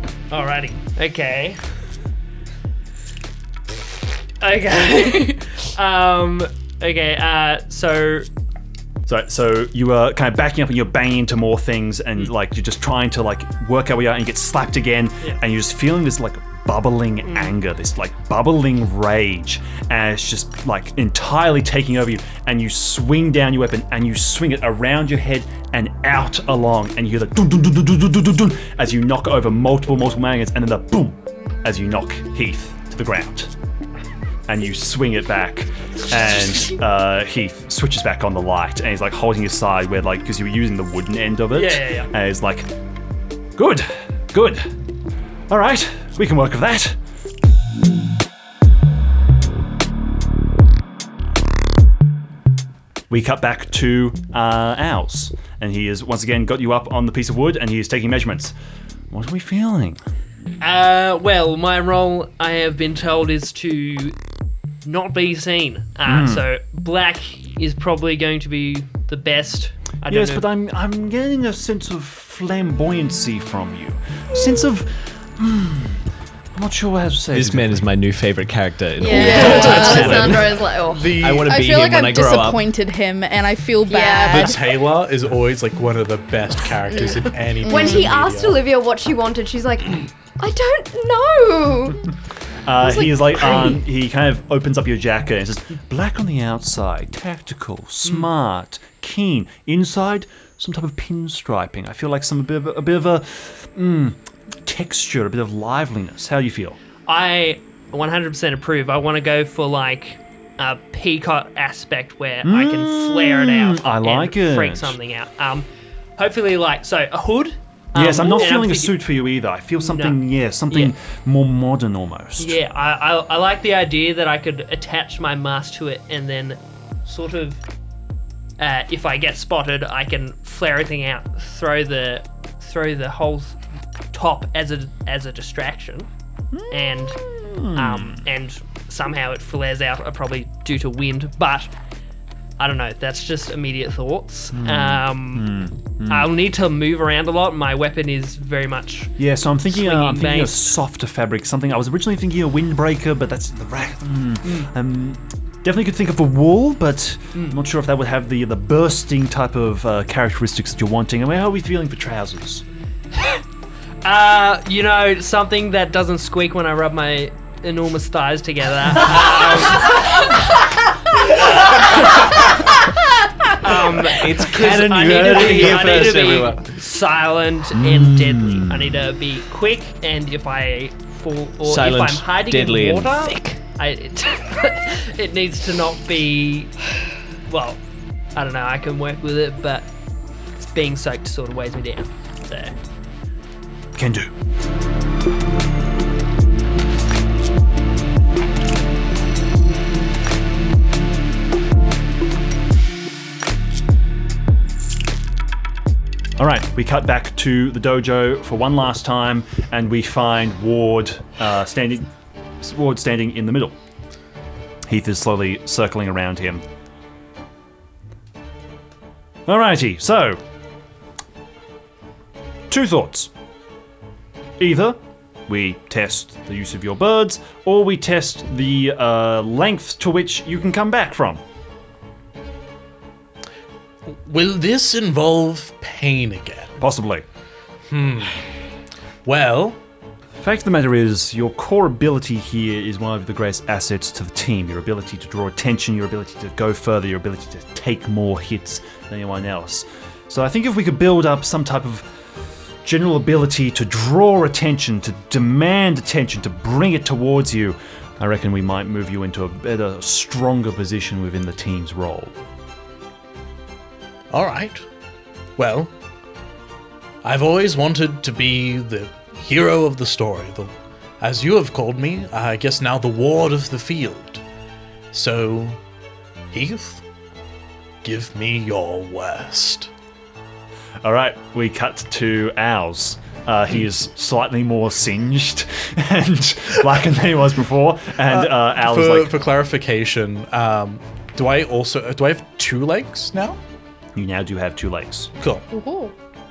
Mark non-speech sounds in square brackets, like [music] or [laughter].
Alrighty. Okay. Okay. [laughs] um. Okay. Uh. So. So, so you are kind of backing up and you're banging into more things, and mm. like you're just trying to like work out where you are, and you get slapped again, yeah. and you're just feeling this like bubbling mm. anger, this like bubbling rage, and it's just like entirely taking over you. And you swing down your weapon and you swing it around your head and out along, and you hear the dun, dun, dun, as you knock over multiple, multiple magnets, and then the boom as you knock Heath to the ground and you swing it back, and uh, Heath switches back on the light, and he's like holding his side where like because you were using the wooden end of it, Yeah, yeah, yeah. and he's like, "Good, good, all right, we can work with that." We cut back to uh, Owls, and he has once again got you up on the piece of wood, and he is taking measurements. What are we feeling? Uh. Well, my role, I have been told, is to not be seen. Uh. Hmm. So black is probably going to be the best. I don't Yes, know. but I'm I'm getting a sense of flamboyancy from you. Sense of hmm, I'm not sure how to say This man is my new favorite character in all of Yeah, World War II. Alessandro is like, oh. The I want to I be feel him like when I've I grow up. disappointed him, and I feel bad. Yeah. bad. the tailor is always like one of the best characters in any. When he of asked. Olivia what she wanted, she's like, I don't know. [laughs] Uh, he is like um, he kind of opens up your jacket and says, "Black on the outside, tactical, smart, keen. Inside, some type of pinstriping. I feel like some a bit of a, a bit of a mm, texture, a bit of liveliness. How do you feel? I 100% approve. I want to go for like a peacock aspect where I can flare it out. Mm, I like and it. Freak something out. Um, hopefully like so a hood. Yes, um, I'm not feeling a thinking- suit for you either. I feel something, yeah, something Yeah. more modern almost. Yeah, I, I I like the idea that I could attach my mask to it and then sort of. Uh, if I get spotted, I can flare everything out, throw the throw the whole top as a as a distraction, and um, and somehow it flares out, uh, probably due to wind. But I don't know. That's just immediate thoughts. Um, I'll need to move around a lot. My weapon is very much Yeah, so I'm thinking, uh, I'm thinking a softer fabric, something. I was originally thinking a windbreaker, but that's the rack. Mm. Um, definitely could think of a wool, but I'm not sure if that would have the the bursting type of uh, characteristics that you're wanting. I mean, how are we feeling for trousers? [laughs] Uh, you know, something that doesn't squeak when I rub my enormous thighs together. [laughs] um, [laughs] Um, [laughs] It's 'cause canon. I You need heard to it be, here I need first, to be everyone. silent and deadly. I need to be quick, and if I fall or Silent, if I'm hiding deadly, in and water, thick. I, it, [laughs] it needs to not be. Well, I don't know. I can work with it, but being soaked sort of weighs me down. So Can do. All right, we cut back to the dojo for one last time, and we find Ward uh, standing. Ward standing in the middle. Heath is slowly circling around him. Alrighty, so two thoughts. Either we test the use of your birds, or we test the uh, length to which you can come back from. Will this involve pain again? Possibly. Hmm. Well, The fact of the matter is, your core ability here is one of the greatest assets to the team. Your ability to draw attention, your ability to go further, your ability to take more hits than anyone else. So I think if we could build up some type of general ability to draw attention, to demand attention, to bring it towards you, I reckon we might move you into a better, stronger position within the team's role. All right. Well, I've always wanted to be the hero of the story, the, as you have called me, I guess now the ward of the field. So, Heath, give me your worst. All right, we cut to Owls. Uh, he is slightly more singed [laughs] and blackened than he was before, and uh, Owl is for, like, for clarification, um, do I also do I have two legs now? "You now do have two legs." Cool. Ooh.